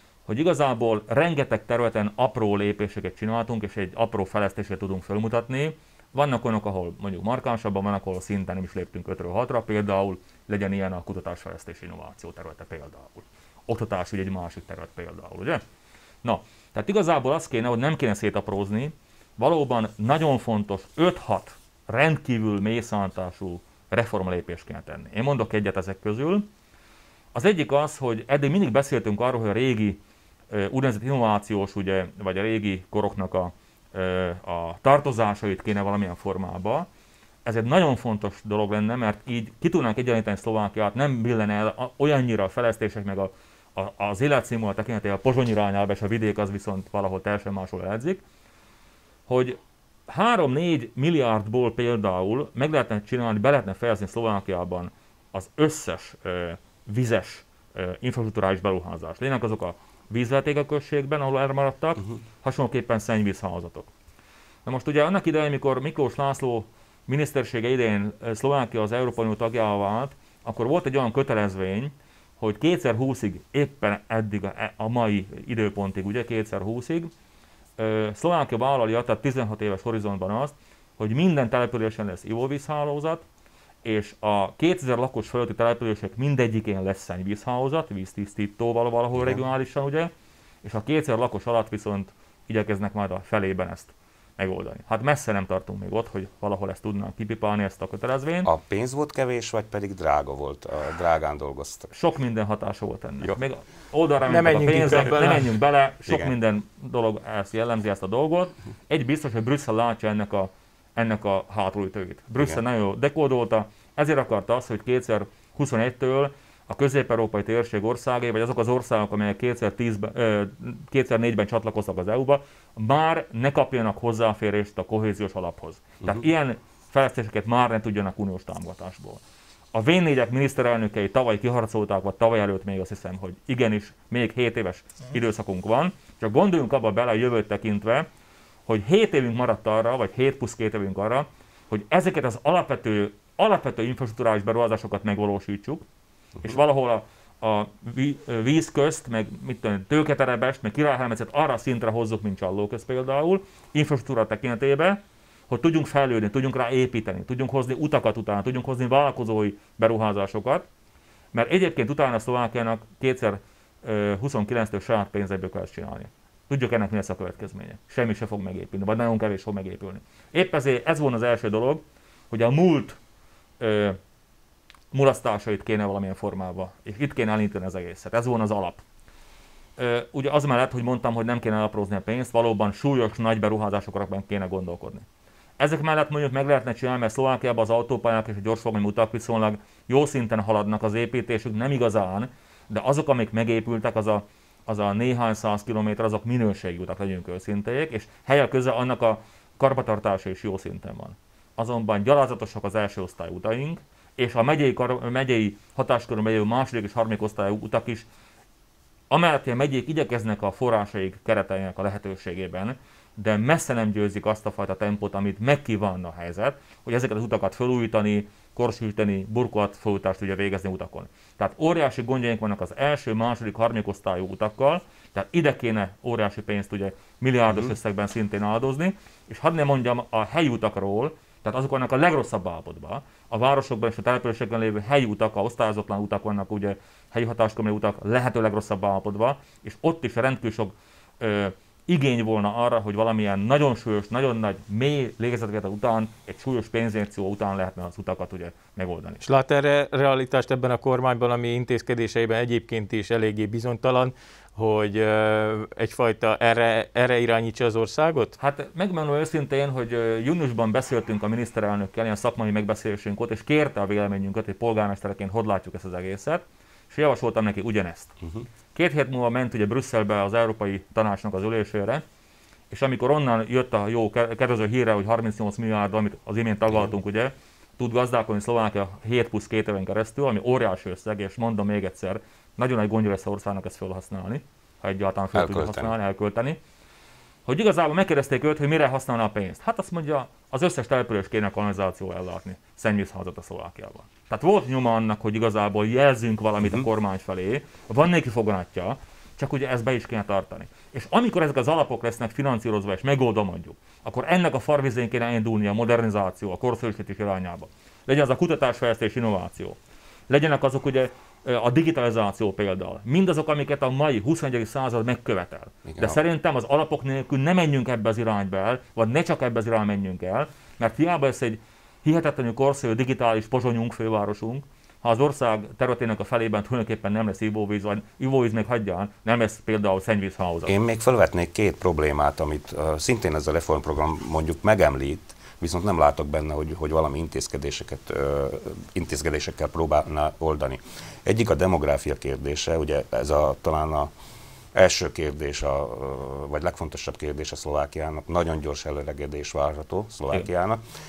hogy igazából rengeteg területen apró lépéseket csináltunk, és egy apró fejlesztésre tudunk felmutatni. Vannak olyanok, ahol mondjuk markánsabban, vannak, ahol szinten nem is léptünk 5-ről 6-ra, például legyen ilyen a kutatásfejlesztés innováció területe például. Oktatás ugye egy másik terület például, ugye? Na, tehát igazából az kéne, hogy nem kéne szétaprózni, valóban nagyon fontos 5-6 rendkívül mélyszántású reformlépést kell tenni. Én mondok egyet ezek közül. Az egyik az, hogy eddig mindig beszéltünk arról, hogy a régi úgynevezett innovációs, ugye, vagy a régi koroknak a, a tartozásait kéne valamilyen formába. Ez egy nagyon fontos dolog lenne, mert így ki tudnánk egyenlíteni Szlovákiát, nem billen el olyannyira a fejlesztések, meg a, a, az életszínvonal tekintetében a Pozsony irányába, és a vidék az viszont valahol teljesen máshol eledzik hogy 3-4 milliárdból például meg lehetne csinálni, be lehetne fejezni Szlovákiában az összes ö, vizes ö, infrastruktúrális beruházást. Lényeg azok a vízvetékeközségben, ahol elmaradtak, uh-huh. hasonlóképpen szennyvízhálózatok. Na most ugye annak idején, amikor Miklós László minisztersége idején Szlovákia az Európai Unió tagjává vált, akkor volt egy olyan kötelezvény, hogy 2020-ig, éppen eddig a, a mai időpontig, ugye 2020-ig, Szlovákia vállalja, tehát 16 éves horizontban azt, hogy minden településen lesz ivóvízhálózat, és a 2000 lakos fölötti települések mindegyikén lesz szennyvízhálózat, víztisztítóval valahol Igen. regionálisan, ugye, és a 2000 lakos alatt viszont igyekeznek majd a felében ezt megoldani. Hát messze nem tartunk még ott, hogy valahol ezt tudnánk kipipálni, ezt a kötelezvényt. A pénz volt kevés, vagy pedig drága volt, a drágán dolgoztak? Sok minden hatása volt ennek. Jó. Még oldalra nem a pénzek, nem menjünk bele, sok Igen. minden dolog ezt jellemzi ezt a dolgot. Egy biztos, hogy Brüsszel látja ennek a, ennek a hátulütőit. Brüsszel nagyon jól dekódolta, ezért akarta azt, hogy 2021-től a közép-európai térség országai, vagy azok az országok, amelyek 2010-ben, 2004-ben csatlakoztak az EU-ba, már ne kapjanak hozzáférést a kohéziós alaphoz. Uh-huh. Tehát mhm. ilyen fejlesztéseket már ne tudjanak uniós támogatásból. A v miniszterelnökei tavaly kiharcolták, vagy tavaly előtt még azt hiszem, hogy igenis, még 7 éves uh-huh. időszakunk van, csak gondoljunk abba bele a jövőt tekintve, hogy 7 évünk maradt arra, vagy 7 plusz 2 évünk arra, hogy ezeket az alapvető, alapvető infrastruktúrális beruházásokat megvalósítsuk, és valahol a, a víz közt, meg mit tudom, tőketerebest, meg királyhelmecet arra szintre hozzuk, mint csallóköz például, infrastruktúra tekintetében, hogy tudjunk fejlődni, tudjunk rá építeni, tudjunk hozni utakat utána, tudjunk hozni vállalkozói beruházásokat, mert egyébként utána Szlovákiának 2029-től saját pénzekből kell csinálni. Tudjuk ennek mi lesz a következménye. Semmi se fog megépülni, vagy nagyon kevés fog megépülni. Épp ezért ez volna az első dolog, hogy a múlt mulasztásait kéne valamilyen formában, és itt kéne elindítani az egészet. Ez volna az alap. Ugye az mellett, hogy mondtam, hogy nem kéne elaprózni a pénzt, valóban súlyos, nagy beruházásokra kéne gondolkodni. Ezek mellett mondjuk meg lehetne csinálni, mert Szlovákiában az autópályák és a gyorsfogalmi utak viszonylag jó szinten haladnak az építésük, nem igazán, de azok, amik megépültek, az a, az a néhány száz kilométer, azok minőségi utak, legyünk őszinték, és helyek köze annak a karbatartása is jó szinten van. Azonban gyalázatosak az első osztály utaink, és a megyei, kar, megyei hatáskörön megyei második és harmadik osztályú utak is, amellett, hogy a megyék igyekeznek a forrásaik kereteinek a lehetőségében, de messze nem győzik azt a fajta tempót, amit megkívánna a helyzet, hogy ezeket az utakat felújítani, korsítani, burkolatfölújítást ugye végezni utakon. Tehát óriási gondjaink vannak az első, második, harmadik osztályú utakkal, tehát ide kéne óriási pénzt ugye milliárdos uh-huh. összegben szintén áldozni, és hadd ne mondjam a helyi utakról, tehát azok vannak a legrosszabb állapotban. A városokban és a településeken lévő helyi utak, a osztályozatlan utak vannak, ugye helyi hatáskörű utak lehető legrosszabb állapotban, és ott is rendkívül sok ö, igény volna arra, hogy valamilyen nagyon súlyos, nagyon nagy, mély légezeteket után, egy súlyos pénzinjekció után lehetne az utakat ugye megoldani. És lát erre realitást ebben a kormányban, ami intézkedéseiben egyébként is eléggé bizonytalan, hogy egyfajta erre, erre irányítsa az országot? Hát megmondom őszintén, hogy júniusban beszéltünk a miniszterelnökkel, ilyen szakmai megbeszélésünk volt, és kérte a véleményünket, hogy polgármestereként hogy látjuk ezt az egészet, és javasoltam neki ugyanezt. Uh-huh. Két hét múlva ment ugye Brüsszelbe az Európai Tanácsnak az ülésére, és amikor onnan jött a jó kedvező híre, hogy 38 milliárd, amit az imént tagadtunk, ugye, tud gazdálkodni Szlovákia 7 plusz 2 éven keresztül, ami óriási összeg, és mondom még egyszer, nagyon nagy gondja lesz a országnak ezt felhasználni, ha egyáltalán fel tudja használni, elkölteni. Hogy igazából megkérdezték őt, hogy mire használna a pénzt. Hát azt mondja, az összes település kéne kanalizáció ellátni, szennyvízházat a Szlovákiában. Tehát volt nyoma annak, hogy igazából jelzünk valamit uh-huh. a mhm. kormány felé, van neki foganatja, csak ugye ezt be is kéne tartani. És amikor ezek az alapok lesznek finanszírozva és megoldva mondjuk, akkor ennek a farvizén kéne elindulni a modernizáció, a korszerűsítés irányába. Legyen az a kutatásfejlesztés, innováció. Legyenek azok ugye a digitalizáció például. Mindazok, amiket a mai 21. század megkövetel. Igen. De szerintem az alapok nélkül ne menjünk ebbe az irányba el, vagy ne csak ebbe az irányba menjünk el, mert hiába ez egy hihetetlenül korszerű digitális pozsonyunk, fővárosunk, ha az ország területének a felében tulajdonképpen nem lesz ivóvíz, vagy ivóvíz még hagyján, nem lesz például szennyvízhálózat. Én még felvetnék két problémát, amit uh, szintén ez a reformprogram mondjuk megemlít, viszont nem látok benne, hogy, hogy valami intézkedéseket, intézkedésekkel próbálna oldani. Egyik a demográfia kérdése, ugye ez a, talán a első kérdés, a, vagy legfontosabb kérdés a Szlovákiának, nagyon gyors előregedés várható Szlovákiának.